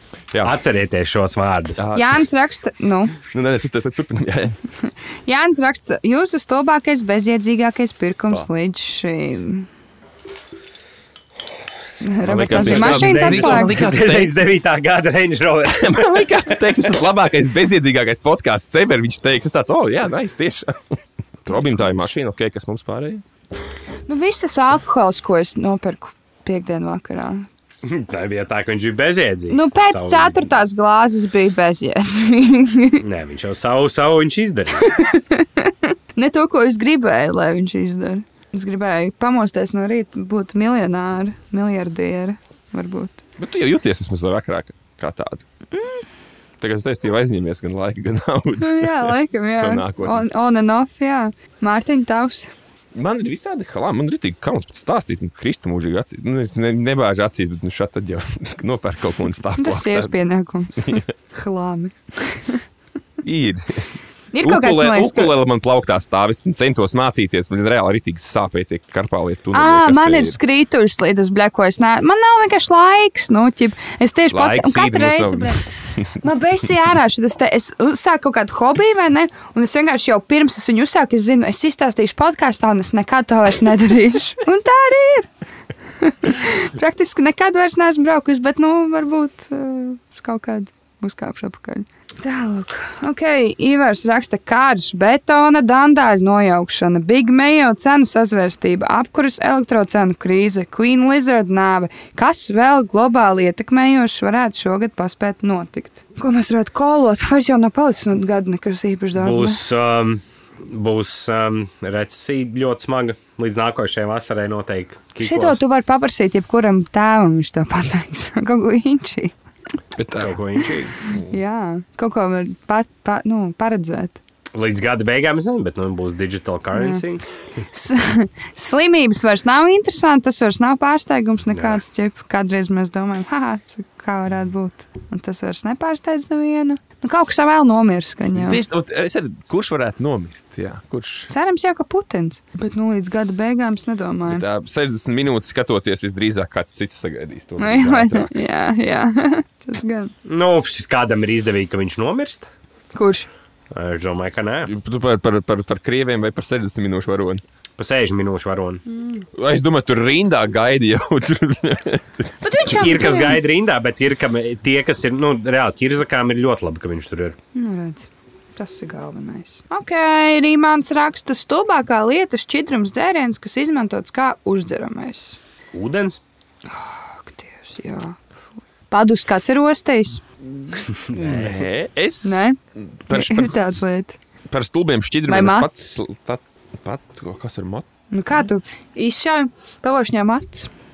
Jā. Atcerieties šos vārdus. Jā. Jānis raksta, nu, Nu, nē, nē, tas turpinām. Jā, jā. Jānis raksta, jūsu stulbākais, bezjēdzīgākais pirkums līdz šim. Roberts, likās, bija mašīnas atslēgas. Man likās, tu teiksi- 99. gada Range Rover. Man liekas, tas teiks, tas labākais, bezjēdzīgākais podkāsts ever. Viņš teiks, es tāds, oh, jā, nē, nice, tiešām. Robim tā ir mašīna, ok, kas mums pārējie? Nu, viss tas alkohols, ko es nopirku piekdienu vakarā. Tā bija tā, ka viņš bija bezjēdzīgs. Nu, pēc Savu- ceturtās glāzes bija bezjēdzīgi. Nē, viņš jau savu, savu viņš izdarīja. ne to, ko es gribēju, lai viņš izdara. Es gribēju pamosties no rīta, būt miljonāra, miljardiera, varbūt. Bet tu jau jūties vismaz vakarā kā tāda. Mm. Tagad tu esi jau aizņēmies gan laiku, gan naudu. Nu, jā, laikam, jā. On, on and off, jā. Mārtiņa tavs. Man ir visādi halā, man ir tik kauns pat stāstīt, un Krista mūžīgi acīs. Nu, es ne, nebāžu acīs, bet nu šādi tad jau nopērk kaut ko un stāv. Tas ir pienākums. Hlāmi. Ir. Ir kaut kāds, ka- Ukulele man plauktā stāvis un centos mācīties. Man reāli arī sāpēja tie karpāliet. Ā, man ir skrītuļs līdz blēkojas. Man nav vienkārši laiks. Nu, ķip, es tieši pat Laiks, un katru reizi. Man beigas ārā šis te. Es uzsāku kaut kādu hobiju, vai ne? Un es vienkārši jau pirms es viņu uzsāku, es zinu, es izstāstīšu podkāstā, un es nekad to vairs nedarīšu. Un tā arī ir. Praktiski nekad vairs neesmu braukusi, bet, nu, varbūt uh, kaut kādu uzkāpšu apakaļ. Tālāk, ok, Ivars raksta kārš, betona, dandāļu nojaukšana, Big Mayo cenu sazvērstība, apkuras elektrocenu krīze, Queen Lizard nāve. Kas vēl globāli ietekmējošs varētu šogad paspēt notikt? Ko mēs varētu kolot? Vairs jau nav palicis no gada nekas īpaši daudz. Būs, um, būs um, recesija ļoti smaga. Līdz nākošajai vasarai noteikti. Šito tu vari paprasīt jebkuram tēvam, viņš to pateiks. Kaut ko inčī. Bet, tā, Kaut ko ir. Jā, kaut ko var pat, pat, nu, paredzēt. Līdz gada beigām es nezinu, bet nu, būs digital currency. Slimības vairs nav interesanti, tas vairs nav pārsteigums nekāds. Ķip. Kādreiz mēs domājam, ha, kā varētu būt. Un tas vairs nepārsteidz nevienu. Nu, kaut kas vēl nomirs. kurš varētu nomirt? Jā, kurš? Cerams, jau ka Putins. Bet nu, līdz gada beigām es nedomāju. Tā 60 minūtes skatoties, visdrīzāk kāds cits sagaidīs to. Vai, ne? jā, jā. tas gan. Nu, kādam ir izdevīgi, ka viņš nomirst. Kurš? Es domāju, ka nē. Tu par, par, par, par krieviem vai par 60 minūšu varoni? Pa 60 minūšu varoni. Es domāju, tur rindā gaidi jau. Tur. Ir kas gaida rindā, bet ir kam, tie, kas ir, nu, reāli ķirzakām, ir ļoti labi, ka viņš tur ir. Nu, redz. Tas ir galvenais. Ok, Rīmāns raksta, stulbākā lieta šķidrums dzēriens, kas izmantots kā uzdzeramais. Ūdens. Ak, Dievs, jā. Padus kāds ir ostējis? Nē, es Nē, par, ir par, tāds lieta. par stulbiem šķidrumiem pats, pat, pat, kas ir mat? Nu, kā tu izšauji pavošņā matus?